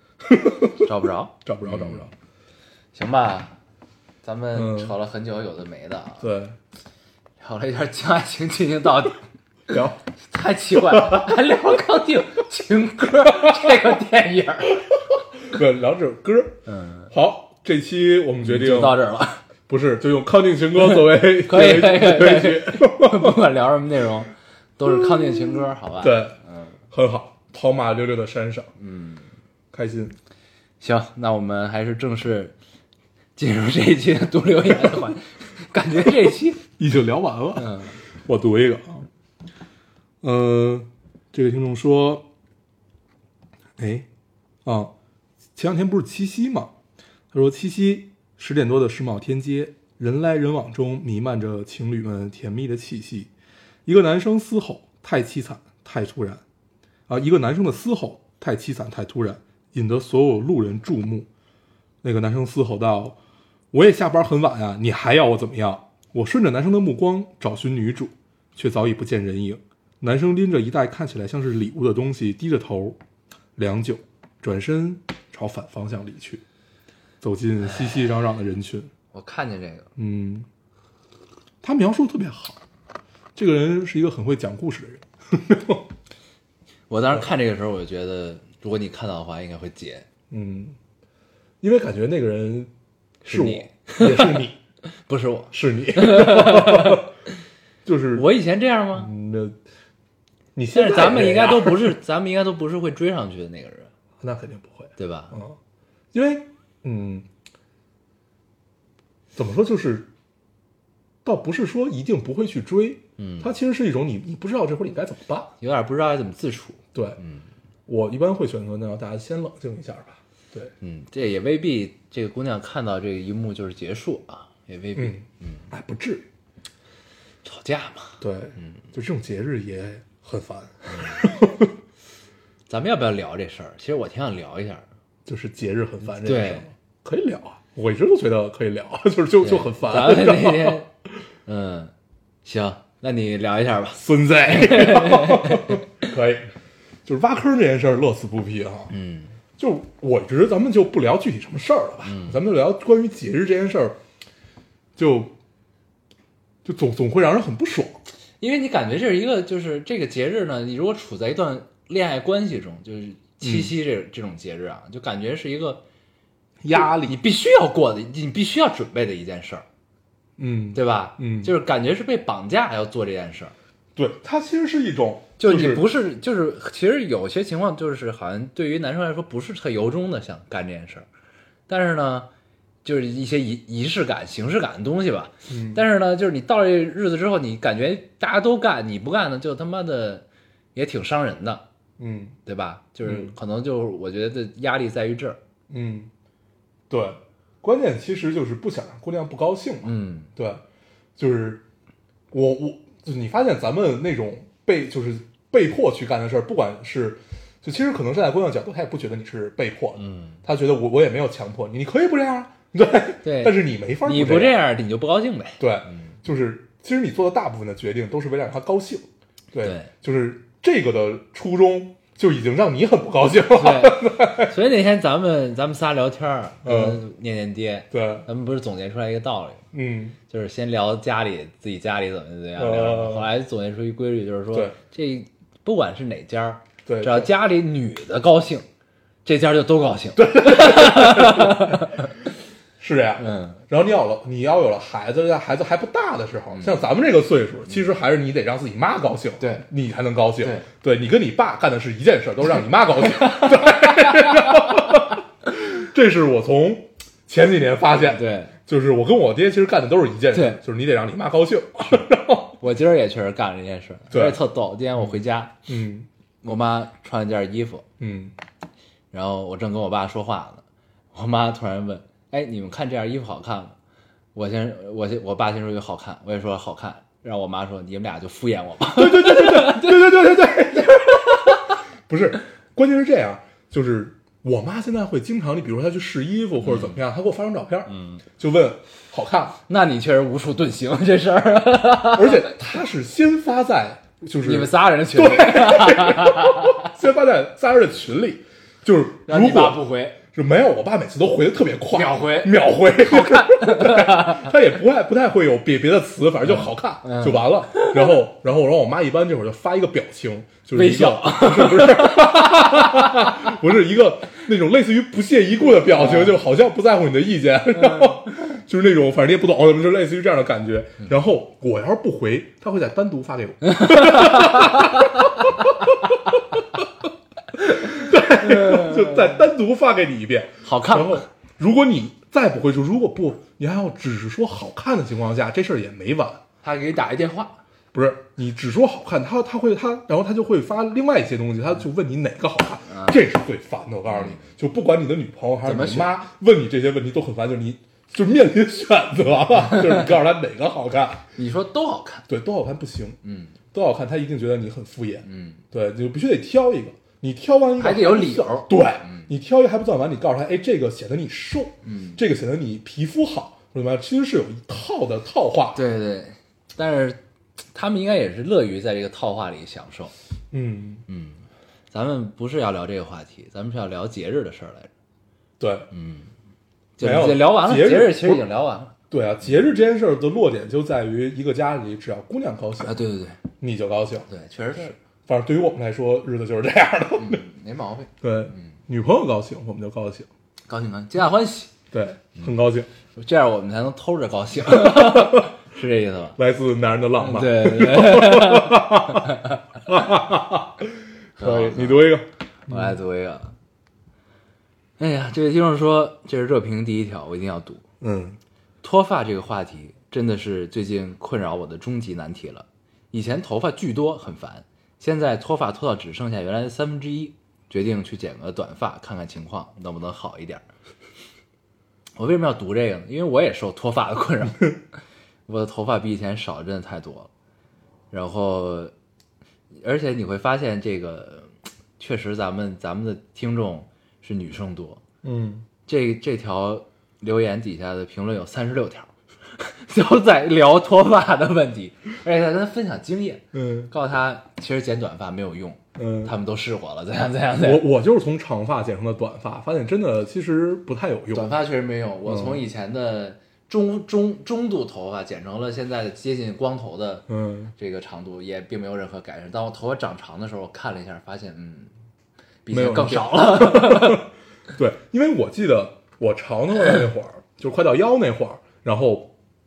找不着，找不着找不嗯着，行吧。咱们嗯扯了很久有的没的啊，对，聊了一下将爱情进行到底， 聊太奇怪了，还聊《钢铁情歌》这个电影儿，对聊这首歌，嗯，好，这期我们决定就到这儿了。 不是，就用《康定情歌》作为可以作为可以作为可以曲 不管聊什么内容，都是康定情歌，好吧？，对，嗯很好。跑马溜溜的山上，嗯，开心。行，那我们还是正式进入这一期的读留言的环，感觉这一期，已经聊完了，嗯，我读一个啊。嗯、这位听众说，哎，啊，前两天不是七夕嘛？他说七夕十点多的世贸天街，人来人往中弥漫着情侣们甜蜜的气息。一个男生嘶吼，太凄惨，太突然，啊，一个男生的嘶吼太凄惨太突然，引得所有路人注目。那个男生嘶吼道：“我也下班很晚啊，你还要我怎么样？”我顺着男生的目光找寻女主，却早已不见人影。男生拎着一袋看起来像是礼物的东西，低着头，良久，转身朝反方向离去，走进熙熙攘攘的人群。我看见这个，嗯，他描述得特别好，这个人是一个很会讲故事的人。我当时看这个时候，我就觉得，如果你看到的话，应该会截，嗯，因为感觉那个人是是我，你也是你， 不是我。是 你，就是我以前这样吗？嗯那，你现但在是咱们这应该样都不是，咱们应该都不是会追上去的那个人，那肯定不会，对吧？嗯，因为嗯，怎么说就是，倒不是说一定不会去追，嗯它其实是一种你你不知道这会儿你该怎么办，有点不知道该怎么自处。对，嗯我一般会选择呢，大家先冷静一下吧，对，嗯，这也未必，这个姑娘看到这一幕就是结束啊，也未必、嗯哎，不至于，吵架嘛。对，嗯就这种节日也很烦，咱们要不要聊这事儿？其实我挺想聊一下，就是节日很烦这对件事儿，可以聊啊，我一直都觉得可以聊， 就是就就很烦，咱们你知道那吗天，嗯，行，那你聊一下吧。孙子，可以，就是挖坑这件事儿乐此不疲啊。嗯，就我觉得咱们就不聊具体什么事儿了吧，嗯咱们就聊关于节日这件事儿，就就总总会让人很不爽。 因为你感觉这是一个，就是这个节日呢，你如果处在一段恋爱关系中，就是嗯七夕这、这种节日啊，就感觉是一个压力，你必须要过的，你必须要准备的一件事儿，嗯，对吧？嗯就是感觉是被绑架要做这件事儿。对，它其实是一种，就就你是不是，就是其实有些情况就是好像对于男生来说不是特由衷的想干这件事儿，但是呢，就是一些仪仪式感、形式感的东西吧。嗯但是呢，就是你到这日子之后，你感觉大家都干，你不干呢，就他妈的也挺伤人的，嗯对吧？就是嗯可能就是我觉得压力在于这儿。嗯，对，关键其实就是不想让姑娘不高兴嘛。嗯对，就是我我就是你发现咱们那种被就是被迫去干的事儿，不管是就其实可能站在姑娘角度，她也不觉得你是被迫的，嗯，她觉得我我也没有强迫你，你可以不这样啊，对对但是你没法儿你不不这样，样嗯你就不高 兴呗。对，就是其实你做的大部分的决定都是为了让她高兴，对，对就是这个的初衷就已经让你很不高兴了，对，所以那天咱们咱们仨聊天儿，嗯嗯，念念爹，对，咱们不是总结出来一个道理吗？嗯，就是先聊家里自己家里怎么怎么样，嗯聊着后来总结出一规律，就是说对这不管是哪家儿，对只要家里女的高兴，这家儿就都高兴。是这样。嗯，然后你要了，你要有了孩子，在孩子还不大的时候，像咱们这个岁数，其实还是你得让自己妈高兴，嗯对你才能高兴。对你跟你爸干的是一件事儿，都是让你妈高 兴。对，这是我从前几年发现，，对就是我跟我爹其实干的都是一件事，对就是你得让你妈高兴。我今儿也确实干了这件事，对而且特逗。今天我回家， 嗯我妈穿了件衣服，嗯然后我正跟我爸说话呢，我妈突然问：“哎，你们看这件衣服好看吗？”我先，我先，我爸先说一个好看，我也说好看，然后我妈说：“你们俩就敷衍我吧。 对对对对对， 不是，关键是这样，就是我妈现在会经常，你比如说她去试衣服或者怎么样，她给我发张照片，嗯，就问好看吗，”那你确实无处遁形这事儿， 而且她是先发在就是你们仨人群里，先发在仨人的群里，就是然如后你爸果不回，就没有，我爸每次都回的特别快，秒回秒回，好 看，他也不太不太会有别别的词，反正就好看、嗯就完了。然后，然后，然后我妈一般这会儿就发一个表情，就是微一个笑，不是不是， 不是一个那种类似于不屑一顾的表啊情，就好像不在乎你的意嗯见，然后就是那种反正你也不懂，就类似于这样的感觉。然后我要是不回，他会再单独发 给我。对，就再单独发给你一遍。嗯好看然后，如果你再不回，就如果不，你还要只是说好看的情况下，这事儿也没完。他给你打一电话，不是你只说好看，他他会他，然后他就会发另外一些东西，他就问你哪个好看，这是最烦的。我告诉你，就不管你的女朋友还是啊嗯怎么你选妈问你这些问题都很烦，就是你就面临选 择了，就是你告诉他哪个好看，你说都好看，对，都好看不行，嗯都好看，他一定觉得你很敷衍，嗯，对，你就必须得挑一个，你挑完一个还得有理由还不算对、你挑一个还不算完，你告诉他，哎，这个显得你瘦，嗯这个显得你皮肤好，或者什么，其实是有一套的套话，对对，但是他们应该也是乐于在这个套话里享受。嗯，咱们不是要聊这个话题，咱们是要聊节日的事儿来着。对，就没有就聊完了，节节日其实已经聊完了对啊，节日这件事儿的落点就在于一个家里，只要姑娘高兴，啊。对对对你就高兴。对，确实是，反正对于我们来说，日子就是这样的。嗯，没毛病， 对，嗯女朋友高兴，我们就高兴。高兴高兴，皆大欢喜，对，嗯很高兴，这样我们才能偷着高 兴，是这意思吧？来自男人的浪嗯漫。，对对对， 可以，你读一个。我来读一个。哎呀，这位听众说这是热评第一条，我一定要读。嗯脱发这个话题真的是最近困扰我的终极难题了。以前头发巨多很烦，现在脱发脱到只剩下原来的三分之一，决定去剪个短发看看情况能不能好一点儿。我为什么要读这个呢？因为我也受脱发的困扰， 我的头发比以前少真的太多了。然后，而且你会发现这个确实咱们咱们的听众是女生多，嗯，这这条留言底下的评论有三十六条， 都在聊脱发的问题，而且在跟他分享经验，嗯告诉他其实剪短发没有用，嗯，他们都试过了，怎样怎样怎我样。我就是从长发剪成了短发，发现真的其实不太有短用。发确实没用，我从嗯以前的中中中度头发剪成了现在的接近光头的嗯，这个长度，也并没有任何改善。当我头发长长的时候，我看了一下，发现嗯，比以没有前更变少了。 对，因为我记得我长头发那会儿，就是快到腰那会儿，然后